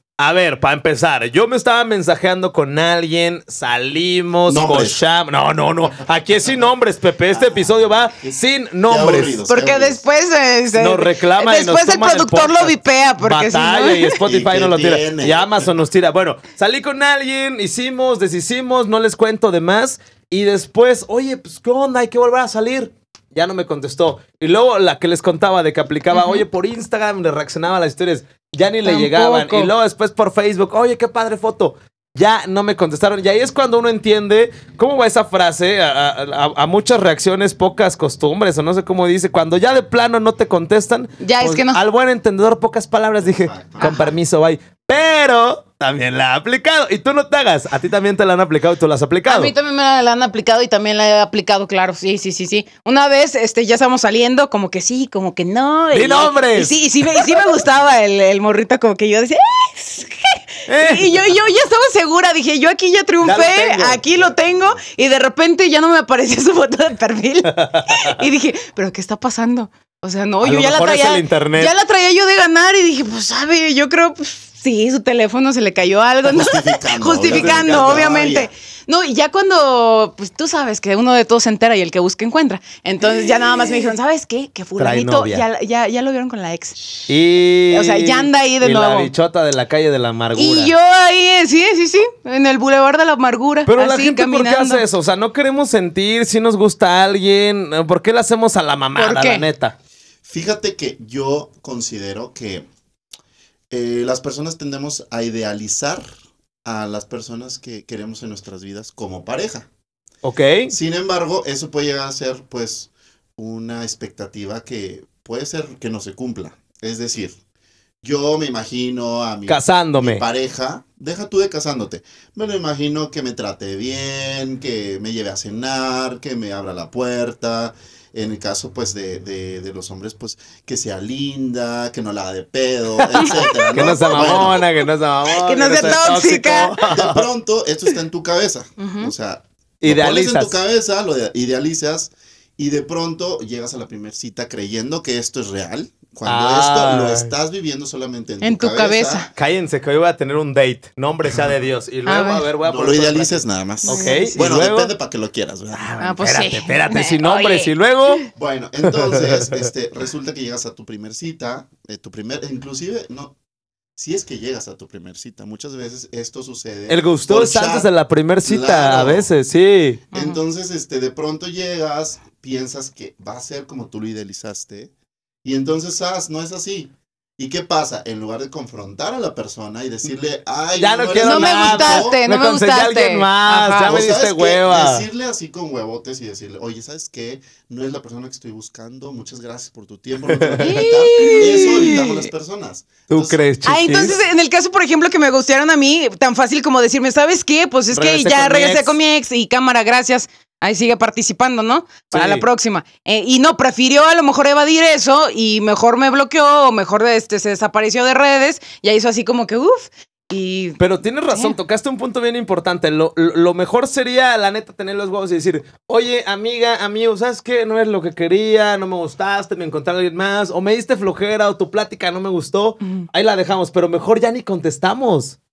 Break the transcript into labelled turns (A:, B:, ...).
A: A ver, para empezar, yo me estaba mensajeando con alguien, salimos,
B: Nombres.
A: cochamos. No, no, no. Aquí es sin nombres, Pepe. Este episodio va sin nombres.
B: aburrido. Los
C: Porque
B: cambios.
C: después... eh, se-
A: nos reclama y nos
C: Después el
A: tumban
C: productor lo
A: podcast.
C: vipea, porque si
A: Batalla
C: no...
A: y Spotify
B: ¿Y
A: no
B: qué
A: lo tira.
B: tiene?
A: Y Amazon nos tira. Bueno, salí con alguien, hicimos, deshicimos, no les cuento de más. Y después, oye, pues, ¿qué onda? Hay que volver a salir. Ya no me contestó. Y luego la que les contaba de que aplicaba, oye, por Instagram le reaccionaba a las historias. Ya ni le
C: Tampoco.
A: llegaban. Y luego después por Facebook, oye, qué padre foto. Ya no me contestaron. Y ahí es cuando uno entiende cómo va esa frase a, a- a- a muchas reacciones, pocas costumbres, o no sé cómo dice. Cuando ya de plano no te contestan, pues,
C: Ya, es que no.
A: al buen entendedor, pocas palabras dije, con permiso, bye. Pero también la ha aplicado. Y tú no te hagas. A ti también te la han aplicado y tú la has
C: A
A: aplicado.
C: mí también me la, la han aplicado y también la he aplicado, claro, sí, sí, sí, sí. Una vez, este, ya estamos saliendo, como que sí, como que no.
A: ¡Di
C: y,
A: nombres!
C: Y sí, y sí, me, y sí me gustaba el, el morrito, como que yo decía, "Ah, es que
A: Eh.
C: Y yo, yo ya estaba segura, dije, yo aquí ya triunfé,
A: tengo.
C: aquí lo tengo, y de repente ya no me aparecía su foto de perfil. y dije, ¿pero qué está pasando? O sea, no,
A: A
C: yo
A: lo
C: ya la
A: mejor es
C: traía.
A: el internet.
C: Ya la traía yo de ganar y dije, pues sabe, yo creo, pues, sí, su teléfono se le cayó algo, ¿no?
B: Justificando,
C: Justificando,
B: obviamente.
C: obviamente. No, y ya cuando, pues tú sabes que uno de todos se entera y el que busca encuentra. Entonces ya nada más me dijeron, ¿sabes qué? Que fulanito
A: Eh. novia.
C: ya, ya, ya lo vieron con la ex.
A: Y.
C: O sea, ya anda ahí de
A: y La
C: nuevo.
A: bichota de la calle de la amargura.
C: Y yo ahí, eh, sí, sí, sí, en el Boulevard de la Amargura.
A: Pero la
C: así,
A: gente, ¿por qué
C: caminando.
A: hace eso? O sea, no queremos sentir si nos gusta alguien. ¿Por qué le hacemos a la mamada,
C: ¿Por qué?
A: la neta?
B: Fíjate que yo considero que eh, las personas tendemos a idealizar a las personas que queremos en nuestras vidas como pareja.
A: ¿Ok?
B: Sin embargo, eso puede llegar a ser, pues, una expectativa que puede ser que no se cumpla. Es decir, yo me imagino a mi, mi
A: Casándome.
B: pareja, deja tú de casándote, me lo imagino que me trate bien, que me lleve a cenar, que me abra la puerta. En el caso, pues, de, de- de los hombres, pues, que sea linda, que no la haga de pedo, etcétera,
A: Que no sea
B: Bueno,
A: mamona, que no sea mamona.
C: Que no sea tóxica.
A: tóxico.
B: de pronto, esto está en tu cabeza.
C: Ujú.
B: O sea, lo pones en
A: Idealizas.
B: tu cabeza, lo de- idealizas y de pronto llegas a la primera cita creyendo que esto es real, cuando esto lo
A: Ay.
B: estás viviendo solamente en,
C: En
B: tu,
C: tu cabeza.
A: Cállense, que hoy voy a tener un date. Nombre sea de Dios. Y luego, a
C: ver.
A: ver, voy a
B: No
A: poner
B: lo
A: otra.
B: idealices nada más.
A: Ok. y
B: Bueno,
A: luego-
B: depende para que lo quieras, ¿verdad?
C: Ah, pues
A: espérate,
C: sí.
A: espérate, sin
C: Oye.
A: nombres. Y luego.
B: Bueno, entonces, este, resulta que llegas a tu primer cita, eh, tu primer, inclusive, no, si es que llegas a tu primer cita, muchas veces esto sucede.
A: El gusto
B: por
A: es antes
B: chat.
A: de la primer cita, a
B: Claro.
A: veces, sí.
C: Ajá.
B: Entonces, este, de pronto llegas, piensas que va a ser como tú lo idealizaste, y entonces, ah, no es así. ¿Y qué pasa? En lugar de confrontar a la persona y decirle, ay,
A: Ya no Pues,
B: eres
A: quiero
C: No me
A: nada.
C: gustaste, no me
A: conseguí a
C: gustaste.
A: alguien más,
C: Ajá.
A: ya me
B: O,
A: diste
B: ¿sabes qué?
A: hueva.
B: Decirle así con huevotes y decirle, oye, ¿sabes qué? No es la persona que estoy buscando, muchas gracias por tu tiempo. No te voy a contactar". Eso evitamos las personas.
A: ¿Tú
B: Entonces,
A: crees, chiquis?
C: Ah, entonces en el caso, por ejemplo, que me gustaron a mí, tan fácil como decirme, ¿sabes qué? Pues es
A: Regresé
C: que ya
A: con mi
C: regresé
A: ex".
C: con mi ex y cámara, gracias. Ahí sigue participando, ¿no? Para
A: Sí.
C: la próxima. Eh, y no, prefirió a lo mejor evadir eso y mejor me bloqueó o mejor este, se desapareció de redes. Ya hizo así como que, uff. Y
A: Pero tienes
C: Eh.
A: razón, tocaste un punto bien importante. Lo, lo- lo mejor sería, la neta, tener los huevos y decir, oye, amiga, amigo, ¿sabes qué? No es lo que quería, no me gustaste, me encontré a alguien más, o me diste flojera, o tu plática no me gustó.
C: Ujú.
A: Ahí la dejamos, pero mejor ya ni contestamos.